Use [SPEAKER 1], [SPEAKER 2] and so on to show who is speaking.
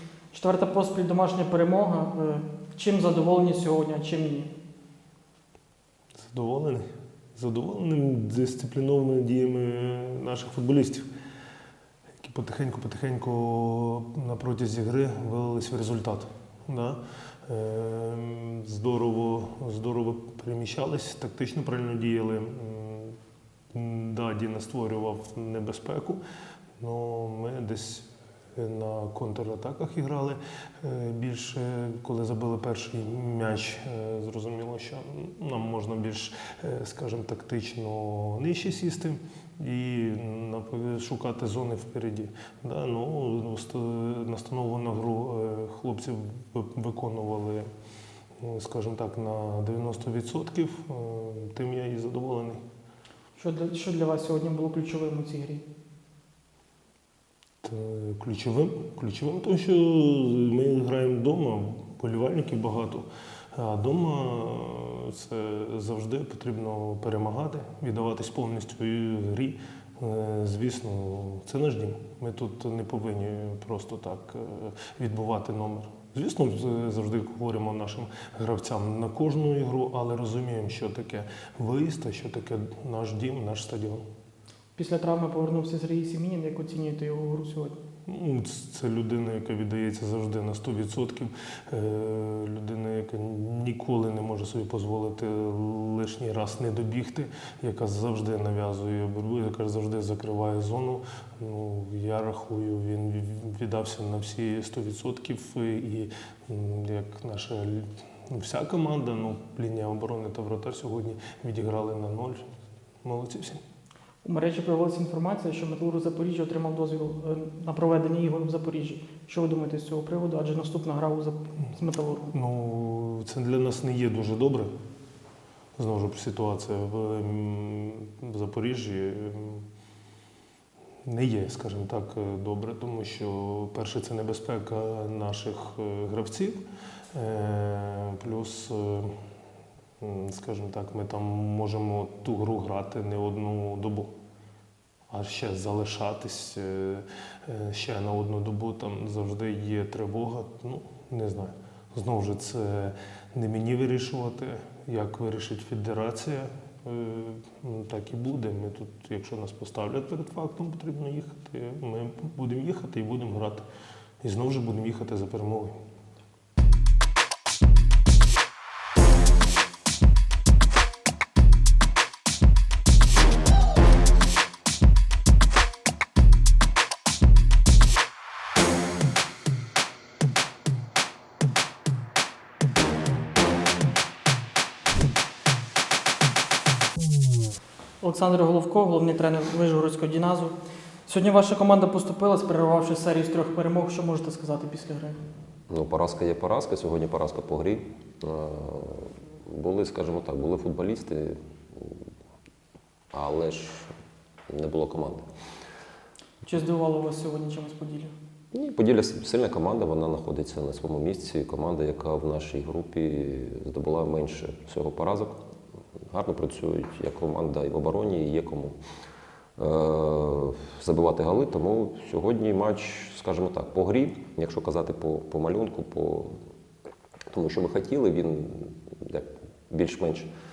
[SPEAKER 1] Четверта поспіль домашня перемога. Е, Чим задоволені сьогодні, а чим ні?
[SPEAKER 2] Задоволений. Задоволений дисциплінованими діями наших футболістів, які потихеньку-потихеньку на протязі гри вилились в результат. Да? Ем, Здорово, здорово переміщались, тактично правильно діяли. М, Да, Діна створював небезпеку, але ми десь на контратаках іграли е, більше, коли забили перший м'яч, е, зрозуміло, що нам можна більш, е, скажімо, тактично нижче сісти і шукати зони впереді. Да, ну, ст- настановлену гру хлопці виконували, ну, скажімо так, на 90%, е, тим я і задоволений.
[SPEAKER 1] Що для, що для вас сьогодні було ключовим у цій грі?
[SPEAKER 2] Та Ключовим, ключовим, тому що ми граємо вдома, болівальників багато. А вдома це завжди потрібно перемагати, віддаватись повністю грі. Е, Звісно, це наш дім. Ми тут не повинні просто так е, відбувати номер. Звісно, завжди говоримо нашим гравцям на кожну ігру, але розуміємо, що таке виїзд, що таке наш дім, наш стадіон.
[SPEAKER 1] Після травми повернувся Сергій Сімінін. Як оцінюєте його гру сьогодні?
[SPEAKER 2] Ну, Це людина, яка віддається завжди на 100%. Е, Людина, яка ніколи не може собі дозволити лишній раз не добігти, яка завжди нав'язує боротьбу, яка завжди закриває зону. Ну, я рахую, він віддався на всі 100%. І як наша вся команда, ну, лінія оборони та вратар сьогодні відіграли на ноль. Молодці всі.
[SPEAKER 1] У мережі появилася інформація, що Металург Запоріжжя отримав дозвіл е, на проведення ігор в Запоріжжі. Що ви думаєте з цього приводу? Адже наступна гра у Зап- з Металургом.
[SPEAKER 2] Ну, це для нас не є дуже добре. Знову ж ситуація в, в Запоріжжі не є, скажімо так, е, добре, тому що перше це небезпека наших е, гравців. Плюс, скажімо так, ми там можемо ту гру грати не одну добу. А ще залишатись е, е, ще на одну добу там завжди є тривога. Ну, не знаю. Знову ж це не мені вирішувати, як вирішить федерація. Е, ну, Так і буде. Ми тут, якщо нас поставлять перед фактом, потрібно їхати. Ми будемо їхати і будемо грати. І знову ж будемо їхати за перемогою.
[SPEAKER 1] Олександр Головко, головний тренер Вижгородського Діназу. Сьогодні ваша команда поступила, перервавши серію з трьох перемог. Що можете сказати після гри?
[SPEAKER 3] Ну, поразка є поразка. Сьогодні поразка по грі. Були, скажімо так, були футболісти, але ж не було команди.
[SPEAKER 1] Чи здивувало вас сьогодні чимось Поділля?
[SPEAKER 3] Ні, Поділля сильна команда, вона знаходиться на своєму місці. Команда, яка в нашій групі здобула менше всього поразок. Гарно працюють як команда і в обороні, і є кому е, забивати голи. Тому сьогодні матч, скажімо так, по грі, якщо казати по, по малюнку, по тому, що ми хотіли, він більш-менш